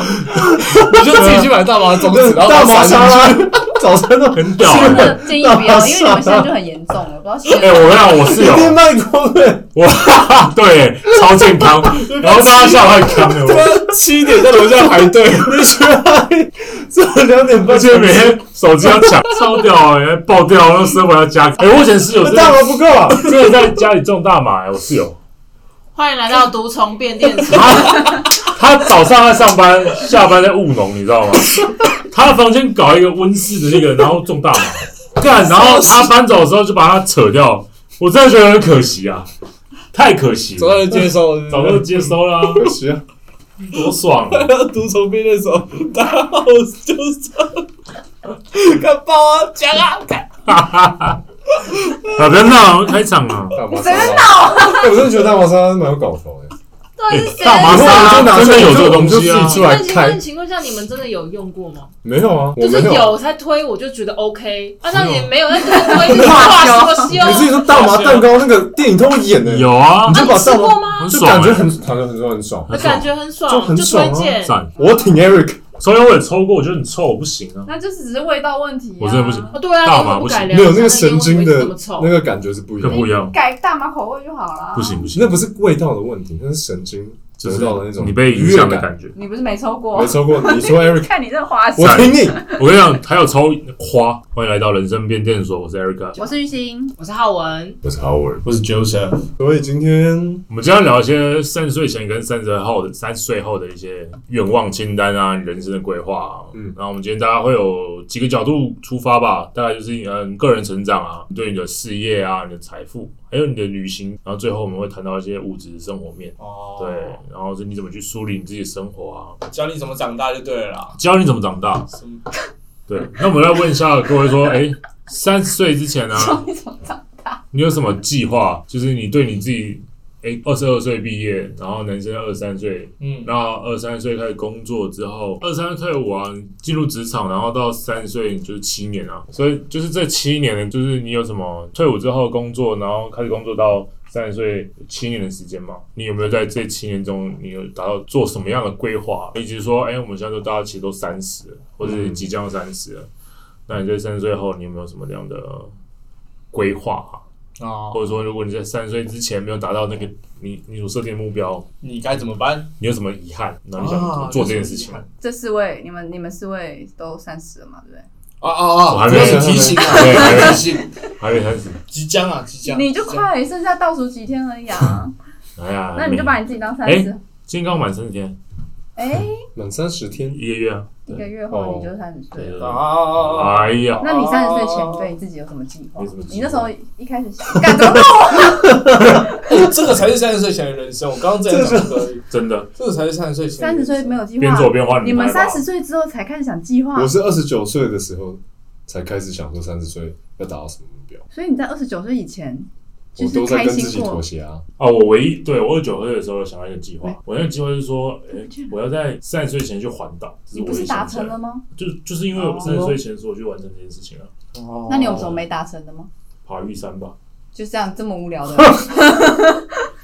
你就自己去买大麻的 种子，然后大把麻它沙撒进去。拉，早餐都很屌哎、真的建议不要，因为你们现在就很严重了，我不知道现哎、我跟你在讲，我室一友，定卖光了。我 对超健康，然后大家下班看的，我七点在楼下排队，这两点半而且就每天手机要抢，超屌哎、爆掉，然后生活要加。哎、我以前室友真大的麻不够啊， 真的在家里种大麻、哎，我室友。欢迎来到毒虫变电池。他早上在上班，下班在务农，你知道吗？他的房间搞一个温室的那个，然后种大麻，干，然后他搬走的时候就把它扯掉，我真的觉得很可惜啊，太可惜早了，上就接收，早就接收啦、可惜啊。多爽啊！要 毒虫变的时候，大家好，我是周周，看爆啊，讲啊，看啊，不要闹，我们开场啊！大麻谁沙在拉，哎我真的觉得大麻沙拉是蛮有搞头的。到底啊是哎谁？大麻沙拉真的有这个东西啊！出请来问请开问请问一下，你们真的有用过吗？没有啊，我就没是有。有才推，我就觉得 OK。啊，那你没有，那 你推就是化什么修？你自己说大麻蛋糕那个电影都有演的，有啊你，就啊，把你吃大过麻，吗很？就爽、感欸，觉很好像很爽很爽。很爽感觉很爽，就很爽啊推荐。赞。我挺 Eric，抽烟我也抽过，我觉得很臭，我不行啊。那就是只是味道问题、啊。我真的不行哦对啊，大你麻怎么不不行改良？没有那个神经那个烟的味为什么这么臭那个感觉是不一跟样不的。一样，改大麻口味就好了。不，行不行，那不是味道的问题，那是神经就得是到的那种你被影响的愉悦感觉。你不是没抽过没？抽过，你说 Eric，看你这花心我。听你。我跟你讲，还有抽花。欢迎来到人生变电所，我是 Erica，我是玉兴，我是浩文，我是 Howard，我是 Joseph，所以今天我们今天聊一些三十岁前跟三十后的三十岁后的一些愿望清单啊，人生的规划、啊。嗯嗯，然后我们今天大家会有几个角度出发吧，大概就是你嗯个人成长啊，你对你的事业啊、你的财富，还有你的旅行，然后最后我们会谈到一些物质生活面。哦，对，然后是你怎么去梳理你自己的生活啊，教你怎么长大就对了啦。教你怎么长大。什么对，那我们来问一下各位说，哎，三十岁之前呢、啊 教你怎么长大？你有什么计划？就是你对你自己，哎，二十二岁毕业，然后男生二三岁，嗯，那二三岁开始工作之后，二三退伍啊，你进入职场，然后到三十岁就是七年啊，所以就是这七年呢，就是你有什么退伍之后工作，然后开始工作到三十岁七年的时间嘛，你有没有在这七年中，你有达到做什么样的规划？以及说，哎、我们现在都大家其实都三十了，或者是即将三十了，那你在三十岁后，你有没有什么样的规划啊、哦，或者说，如果你在三十岁之前没有达到那个你你所设定的目标，你该怎么办？你有什么遗憾？然后你啊想做这件事情？有什么 这四位，你们你们四位都三十了嘛，对不对？哦哦我哦，还这没个是提醒啊，对还没提醒，还没开始，即将啊，即将，你就即将，快，剩下倒数几天而已啊。哎呀， 那你就把你自己当三十。今天刚满三十天，哎，满三十天，一个月啊，一个月后你就三十岁了。对啊，哎呀，那你三十岁前对你自己有什么计划哦没什么计？划你那时候一开始想， 干怎么办？哦 这个才是三十岁前的人生。我刚刚这样讲可以，真的这个才是三十岁前。三十岁没有计边走划，边换。你们三十，岁之后才开始想计划我，是二十九岁的时候才开始想说三十岁要达到什么目标，所以你在二十九岁以前就我是都在开跟自己心妥过。协啊。啊，我唯一对我二十九岁的时候有想到一个计嗯划，我那个计划是说，哎，我要在三十岁前去环岛。这你我不是达成了吗？就就是因为我三十岁前说我去完成这件事情啊，哦，那你有什么没达成的吗？爬玉山吧。就这样这么无聊 的，